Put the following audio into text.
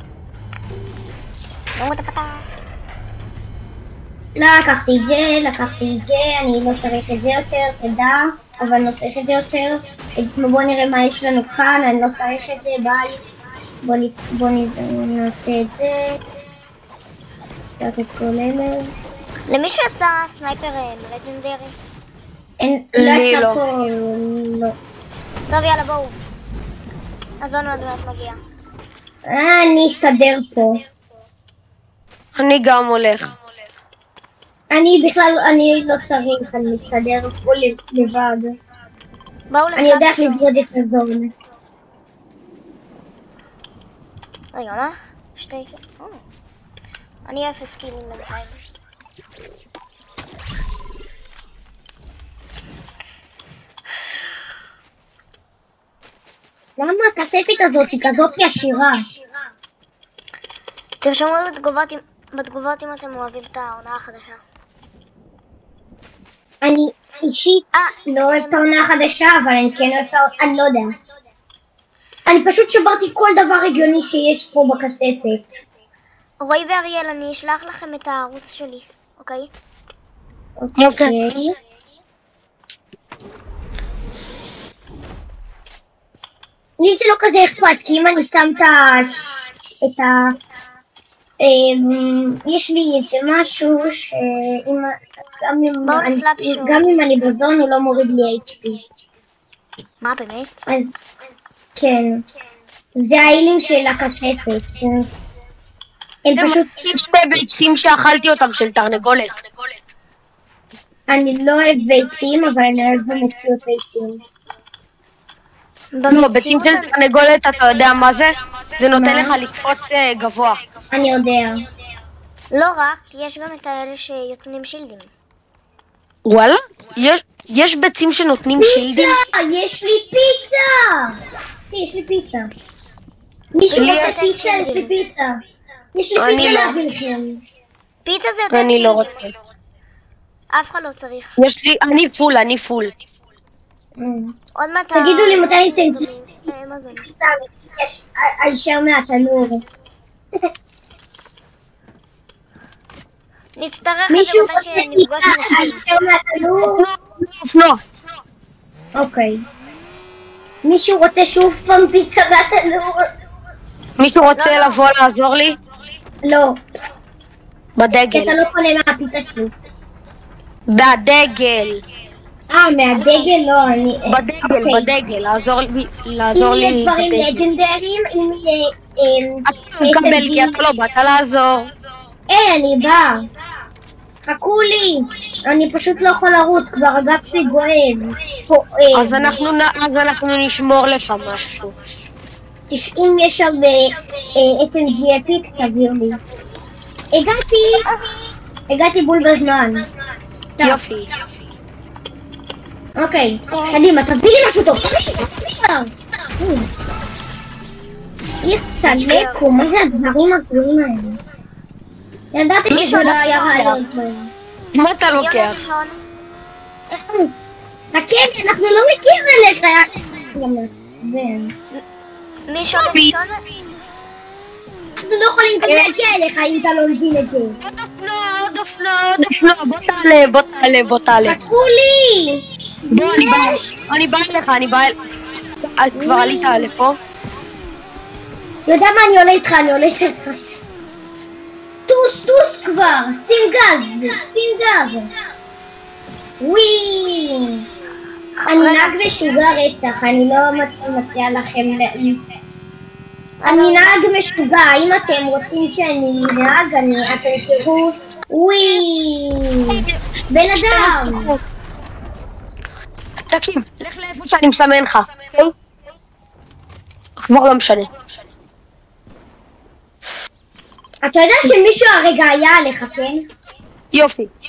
לא. לקחתי את זה, לקחתי את זה, אני לא צריך את זה יותר, תדע, אבל אני לא צריך את זה יותר. בואו נראה מה יש לנו כאן, אני לא צריך את זה, ביי. בואו נעשה את זה. קצת את כל אלה. למישהו יצא סנייפר אה, לג'נדרי? אין, לי לא לא. יצא פה, לא. טוב, יאללה, בואו. הזון עוד מעט מגיע. אה, אני אסתדר פה. אני גם הולך. אני בכלל, אני לא צריך, אני מסתדר פה ל- לבד. באו לך. אני יודע איך לזרוד את הזון. רגע, מה? שתי... או. אני אפס קילים בינתיים. למה הכספת הזאת היא כזאת ישירה? תרשמו בתגובות אם אתם אוהבים את העונה החדשה. אני אישית לא אוהבת את העונה החדשה, אבל אני כן אוהבת את העונה, אני לא יודע. אני פשוט שברתי כל דבר הגיוני שיש פה בכספת. רועי ואריאל, אני אשלח לכם את הערוץ שלי, אוקיי? אוקיי. לי זה לא כזה אכפת, כי אם אני שם את ה... אמ, יש לי איזה משהו שאם... גם אם, אני, בזון הוא לא מוריד לי HP. מה באמת? אז כן. זה האילים של הכספת. הם פשוט... יש שתי ביצים שאכלתי אותם של תרנגולת. אני לא אוהב ביצים, אבל אני אוהב במציאות ביצים. לא, ביצים של תרנגולת, אתה יודע מה זה? זה נותן? לך לקפוץ אה, גבוה. אני יודע. לא רק, יש גם את האלה שיותנים שילדים. וואלה? יש- יש ביצים שנותנים שילדים? פיצה! יש לי פיצה! יש לי פיצה. מישהו לי רוצה פיצה? יש לי פיצה. יש לי אני פיצה לא. להביא לכם. פיצה זה יותר אני לא. רוצה. אף אחד לא צריך. יש לי, אני פול, אני פול. עוד מעט... תגידו לי מתי אתם אה, אמזון. פיצה יש- הישר מהתנור. נצטרך את זה מתי רוצה שנפגוש? אופנוע. אוקיי. מישהו רוצה שוב פעם פיצה מהתנור? מישהו רוצה. לבוא לעזור לי? לא, בדגל. אתה לא קונה מהפיצה שלי. בדגל. אה, מהדגל? לא, אני... בדגל, אוקיי. בדגל. לעזור לי, אם יהיה. דברים. לג'נדריים, אם יהיה... אמ, אתה מקבל כי. אתה לא באת לעזור. אה, אני באה. חכו לי. אני פשוט לא יכול לרוץ, כבר הגב שלי גואב. אז אנחנו נשמור לך משהו. אם יש שם SMG אפיק, תביאו לי. הגעתי! הגעתי בול בזמן. יופי. אוקיי, קדימה, תביא לי משהו טוב. איך צלקו, מה זה הדברים הגרועים האלה? ידעתי מי שזה לא היה? רעיון טוב. מה אתה לוקח? חכה, אנחנו לא מכירים עליך. מי מי? לישון? אנחנו לא יכולים גם להגיע אליך אם אתה לא מבין את זה. עוד אופנוע, עוד אופנוע, עוד אופנוע, בוא תעלה, בוא תעלה, בוא תעלה. חכו לי! בוא, אני בא, יש! אני בא אליך, אני בא אל... אה, כבר עלית לפה? יודע מה, אני עולה איתך, אני עולה איתך. טוס, טוס כבר! שים גז! שים גז! וואי! אני נהג משוגע רצח, אני לא מצ- מציע לכם ל... אני נהג משוגע, אם אתם רוצים שאני נהג, אני, אתם תראו... וואי! בן אדם! תקשיב, לך לאיפה שאני מסמן לך, אוקיי? כבר לא משנה. אתה יודע שמישהו הרגע היה עליך, כן? יופי.